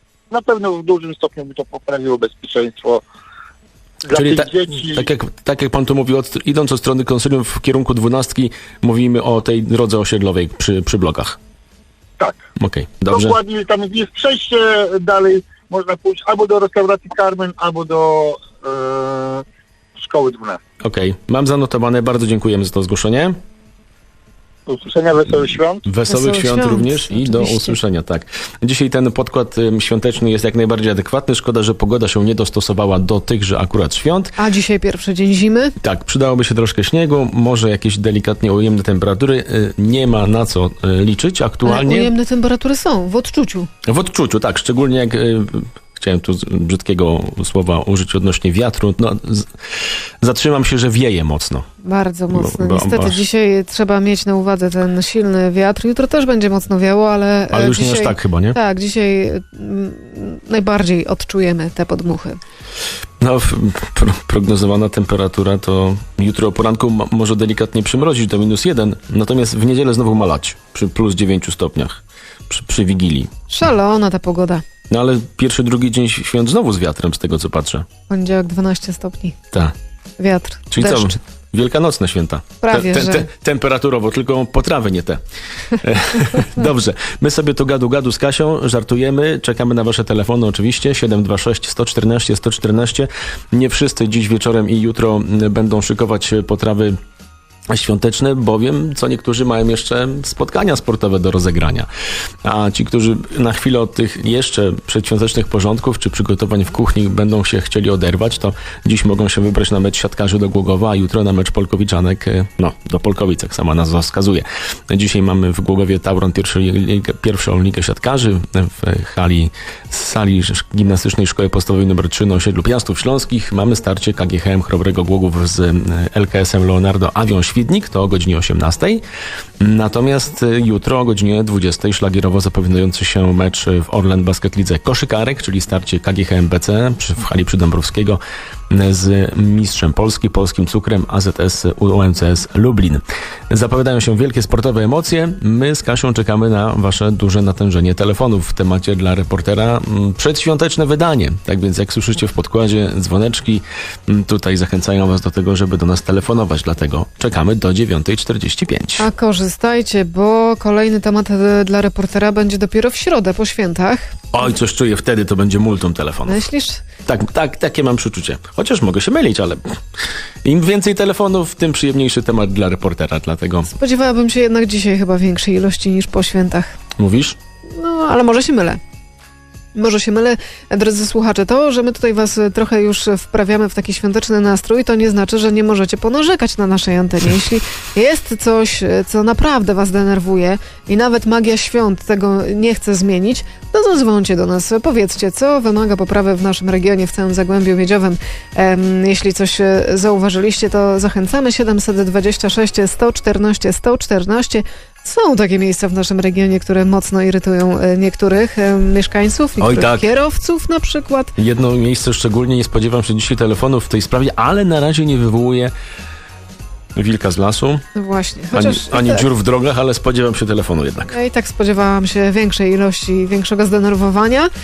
Na pewno w dużym stopniu by to poprawiło bezpieczeństwo dla Czyli ta, dzieci. tak, jak, tak jak pan tu mówił, od, idąc od strony konsylium w kierunku dwunastki, mówimy o tej drodze osiedlowej przy, przy blokach. Tak. Okej, dobrze. Dokładnie, tam jest przejście dalej, można pójść albo do restauracji Carmen, albo do e, szkoły 12. Okej, mam zanotowane, bardzo dziękujemy za to zgłoszenie. Do usłyszenia, wesołych świąt. Wesołych Wesołych świąt, świąt, również i do oczywiście. usłyszenia, tak. Dzisiaj ten podkład świąteczny jest jak najbardziej adekwatny. Szkoda, że pogoda się nie dostosowała do tychże akurat świąt. A dzisiaj pierwszy dzień zimy. Tak, przydałoby się troszkę śniegu, może jakieś delikatnie ujemne temperatury. Y, Nie ma na co y, liczyć Ale aktualnie. ujemne temperatury są w odczuciu. W odczuciu, tak, szczególnie jak y, chciałem tu brzydkiego słowa użyć odnośnie wiatru. No, z, zatrzymam się, że wieje mocno. Bardzo mocno. bo- Niestety bo- dzisiaj trzeba mieć na uwadze ten silny wiatr. Jutro też będzie mocno wiało, ale, Ale e, już dzisiaj, nie aż tak chyba, nie? Tak, dzisiaj najbardziej odczujemy te podmuchy. No, pro, prognozowana temperatura to jutro o poranku ma, może delikatnie przymrozić do minus jeden, natomiast w niedzielę znowu malać przy plus 9 stopniach przy, przy Wigilii. Szalona ta pogoda. No ale pierwszy, drugi dzień świąt znowu z wiatrem, z tego co patrzę. Poniedziałek 12 stopni. Tak. Wiatr, Czyli deszcz. co? Wielkanocne święta. Prawie, że. temperaturowo, tylko potrawy nie te. Dobrze. My sobie tu gadu gadu z Kasią, żartujemy, czekamy na wasze telefony oczywiście, 726 114 114. Nie wszyscy dziś wieczorem i jutro będą szykować potrawy świąteczne, bowiem co niektórzy mają jeszcze spotkania sportowe do rozegrania. A ci, którzy na chwilę od tych jeszcze przedświątecznych porządków czy przygotowań w kuchni będą się chcieli oderwać, to dziś mogą się wybrać na mecz siatkarzy do Głogowa, a jutro na mecz Polkowiczanek, e, no, do Polkowic, jak sama nazwa wskazuje. Dzisiaj mamy w Głogowie Tauron pierwszą ligę, siatkarzy w hali, sali gimnastycznej Szkoły Podstawowej nr 3 na osiedlu Piastów Śląskich. Mamy starcie KGHM Chrobrego Głogów z e, LKS-em Leonardo Avion Świdnik, to o godzinie 18. Natomiast e, jutro o godzinie 20 szlagierowo zapowiadający się mecz w Orlen Basket Lidze Koszykarek, czyli starcie KGHM BC w hali Przydąbrowskiego z mistrzem Polski, polskim cukrem AZS UMCS Lublin. Zapowiadają się wielkie sportowe emocje. My z Kasią czekamy na wasze duże natężenie telefonów w temacie dla reportera mm, przedświąteczne wydanie. Tak więc jak słyszycie w podkładzie dzwoneczki, mm, tutaj zachęcają was do tego, żeby do nas telefonować. Dlatego czekamy do 9.45. A korzystajcie, bo kolejny temat e, dla reportera będzie dopiero w środę po świętach. Oj, coś czuję, wtedy to będzie multum telefonów. Myślisz? Tak, tak, takie mam przeczucie. Chociaż mogę się mylić, ale im więcej telefonów, tym przyjemniejszy temat dla reportera. Dlatego Spodziewałabym się jednak dzisiaj chyba większej ilości niż po świętach. mówisz? No, ale może się mylę. Może się mylę, drodzy słuchacze. To, że my tutaj was trochę już wprawiamy w taki świąteczny nastrój, to nie znaczy, że nie możecie ponarzekać na naszej antenie. Jeśli jest coś, co naprawdę was denerwuje i nawet magia świąt tego nie chce zmienić, no to dzwońcie do nas. Powiedzcie, co wymaga poprawy w naszym regionie, w całym Zagłębiu Miedziowym. Jeśli coś e, zauważyliście, to zachęcamy 726 114 114. Są takie miejsca w naszym regionie, które mocno irytują e, niektórych e, mieszkańców, niektórych tak. kierowców na przykład. Jedno miejsce szczególnie nie spodziewam się dzisiaj telefonów w tej sprawie, ale na razie nie wywołuje wilka z lasu, No Właśnie. ani, ani te- dziur w drogach, ale spodziewam się telefonu jednak. ja i tak spodziewałam się większej ilości, większego zdenerwowania.